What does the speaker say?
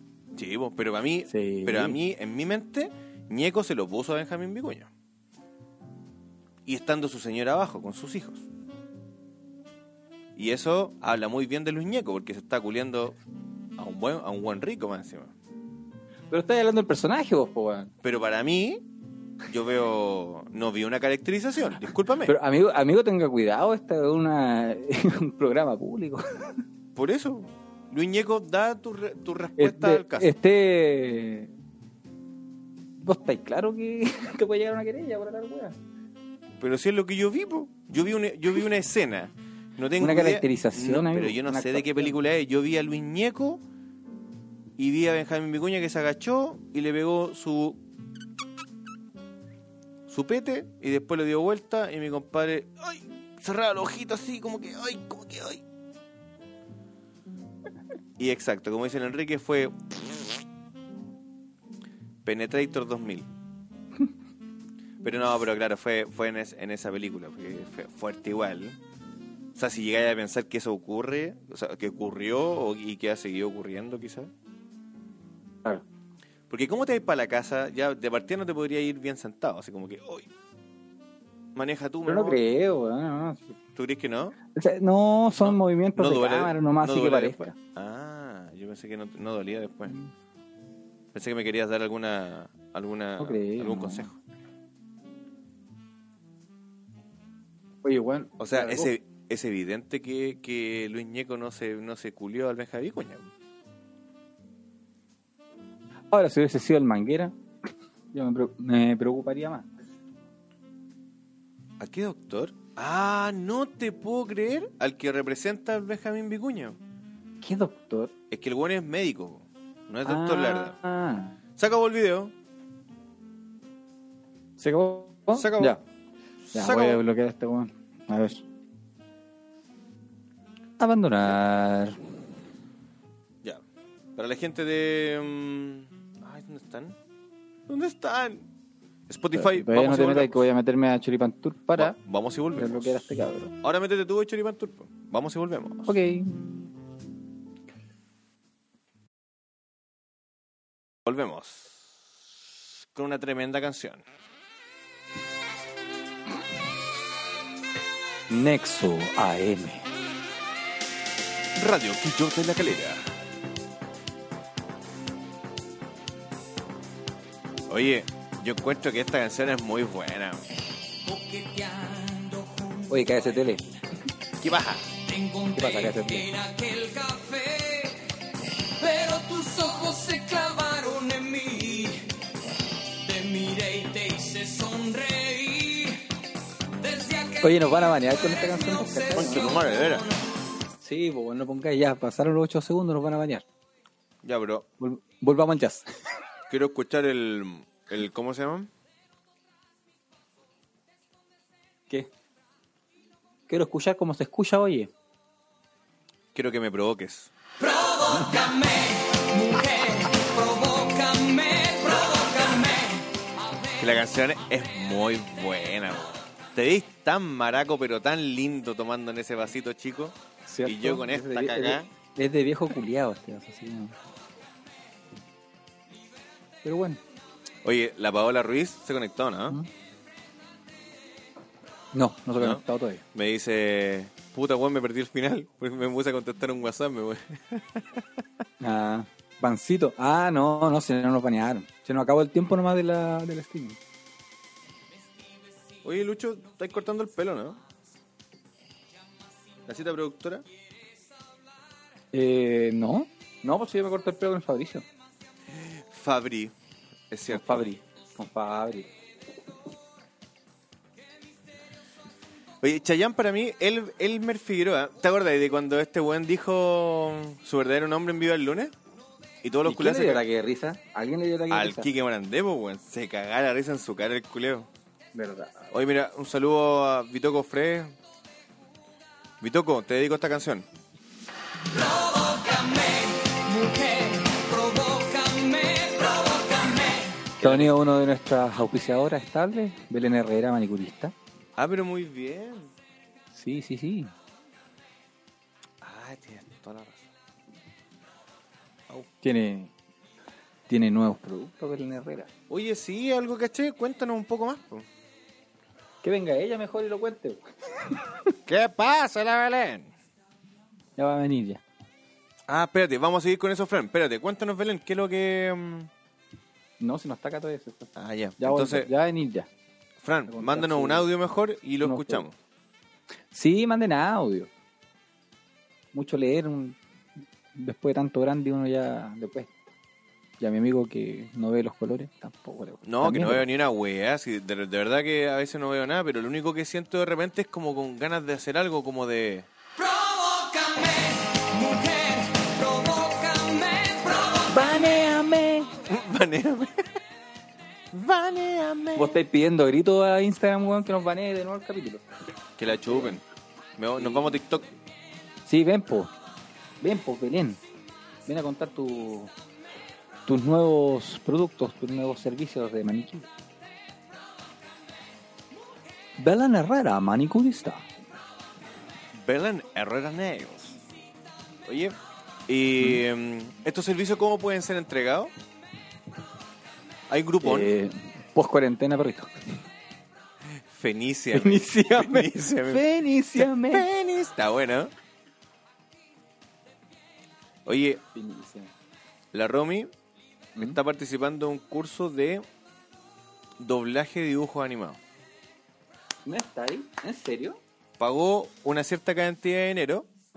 Sí, po, pero para mí, Sí. pero a mí, en mi mente, Ñeco se lo puso a Benjamín Vicuña. Y estando su señora abajo, con sus hijos. Y eso habla muy bien de Luis Ñeco, porque se está culiando a un buen, a un buen rico más encima. Pero estás hablando del personaje vos, po, weón. Pero para mí, yo veo, no vi una caracterización, discúlpame. Pero amigo, amigo, tenga cuidado, esta es una, un programa público. Por eso, Luis Ñeco, da tu, re- tu respuesta Este, al caso. este- ¿Vos estáis claro que te puede llegar una querella por la weá? Pero si es lo que yo vi, po. yo vi una, yo vi una escena. No tengo Una idea- caracterización, no, amigo, pero yo no una sé de qué actuación. película es. Yo vi a Luis Ñeco y vi a Benjamín Vicuña que se agachó y le pegó su su pete y después le dio vuelta y mi compadre ay cerraba los ojitos así como que ay como que ay y exacto como dice el Enrique fue Penetrator 2000 pero no, pero claro, fue, fue en, es- en esa película, porque fue fuerte igual. O sea, si llegáis a pensar que eso ocurre, o sea, que ocurrió o- y que ha seguido ocurriendo quizás. Claro. Porque cómo te vas para la casa, ya de partida no te podría ir bien sentado, así como que, hoy maneja tú, Pero no ¿no? creo, weón, no, no. ¿Tú crees que no? O sea, no, son No, movimientos no de duele- cámara nomás, no así que duele parezca. Mm. después. Ah, yo pensé que no, no dolía después. Pensé que me querías dar alguna alguna No creo, algún no. consejo. Oye, weón. O sea, claro, es, es evidente que, que Luis Ñeco no se no se culió al Benja Vicuña. Ahora, si hubiese sido el Manguera, yo me, preo- me preocuparía más. ¿A qué doctor? Ah, no te puedo creer al que representa al Benjamín Vicuña. ¿Qué doctor? Es que el buen es médico, no es doctor, la verdad. Ah, Se acabó el video. ¿Se acabó? Se acabó. Ya, ya Se voy a acabó. bloquear a este weón. A ver. Abandonar. Ya. Para la gente de. mm, Ay, ¿dónde están? ¿Dónde están? Spotify, Todavía no vamos, te y metas que volvemos. voy a meterme a Choripan Tour para Va- vamos y volvemos. bloquear a este cabrón. Ahora métete tú, Choripan Turpo. Vamos y volvemos. Ok. Volvemos. Con una tremenda canción. Nexo AM. Radio Quillote en la Calera. Oye, yo encuentro que esta canción es muy buena. Oye, cae ese tele. ¿Qué baja? ¿Qué pasa, cae ese tele? en aquel café, pero tus ojos se clavaron en mí. Te miré y te hice sonreír. Desde aquel Oye, nos van a banear con esta canción. Concha tu madre, de veras. Sí, pues no pongáis ya, pasaron los 8 segundos, nos van a bañar. Ya, pero Vol- volvamos al jazz. quiero escuchar el, el. ¿Cómo se llama? ¿Qué? Quiero escuchar como se escucha, oye. Quiero que me provoques. Provócame, mujer, provócame, provócame. Que la canción es muy buena, weón. Te veis tan maraco, pero tan lindo tomando en ese vasito, chico. Y yo con esta vie- cagá. es de- Es de viejo culiado este vaso, así no. Pero bueno. Oye, la Paola Ruiz se conectó, ¿no? No, no se ha ¿No? conectado todavía. Me dice, puta, weón, me perdí el final. Pues me puse a contestar un WhatsApp, me weón. Ah, pancito. Ah, no, no, se nos banearon. Se nos acabó el tiempo nomás de la, del streaming. Oye, Lucho, estás cortando el pelo, ¿no? La cita productora. Eh, no. No, pues yo me corté el pelo con Fabricio. Fabri. Es Con cierto. Fabri. Con Fabri. Oye, Chayán para mí, El- Elmer Figueroa. ¿eh? ¿Te acordás de cuando este weón dijo su verdadero nombre en Viva el Lunes? Y todos los ¿Y quién culeros le se dio ca- ataque de risa? ¿Alguien le dio ataque de al risa? Quique Morandé, po, weón. Se cagara la risa en su cara el culeo. Verdad. Oye, mira, un saludo a Vitoco Fre. Vitoco, te dedico esta canción. Provócame, mujer, provócame, provócame. Está unido Este uno de nuestras auspiciadoras estables, Belén Herrera, manicurista. Ah, pero muy bien. Sí, sí, sí. Ah, tienes toda la razón. Tiene, tiene nuevos productos, Belén Herrera. Oye, sí, algo caché, cuéntanos un poco más. po. Que venga ella mejor y lo cuente. ¿Qué pasa, la Belén? Ya va a venir ya. Ah, espérate, vamos a seguir con eso, Fran. Espérate, cuéntanos, Belén, qué es lo que... mm? No, se nos está acá todavía. se está- Ah, ya. Ya, Entonces, vuelve, ya va a venir ya. Fran, Preguntar mándanos si- un audio mejor y lo No, escuchamos. Sí, manden audio. Mucho leer. un- Después de tanto grande, uno ya después. Y a mi amigo que no ve los colores, tampoco le gusta. No, que También no le- veo ni una weá, si de, de verdad que a veces no veo nada, pero lo único que siento de repente es como con ganas de hacer algo, como de... Provócame, mujer, provócame, provócame. ¡Banéame! Baneame. Baneame. Vos estáis pidiendo grito a Instagram, weón, que nos banee de nuevo el capítulo. Que la chupen. Me- nos vamos a TikTok. Sí, ven, po. Ven, po, Belén. Ven a contar tu- tus nuevos productos, tus nuevos servicios de maniquí. Belén Herrera, manicurista. Belén Herrera Nails. Oye, ¿y em, estos servicios cómo pueden ser entregados? Hay grupón. Eh, post cuarentena, perrito. Fenicia. Feniciame. Feniciame. Feniciame. Fenice. Está bueno. Oye, Feniciame. la Romy ¿Mm? está participando en un curso de doblaje de dibujos animados. ¿No está ahí? ¿En serio? Pagó una cierta cantidad de dinero,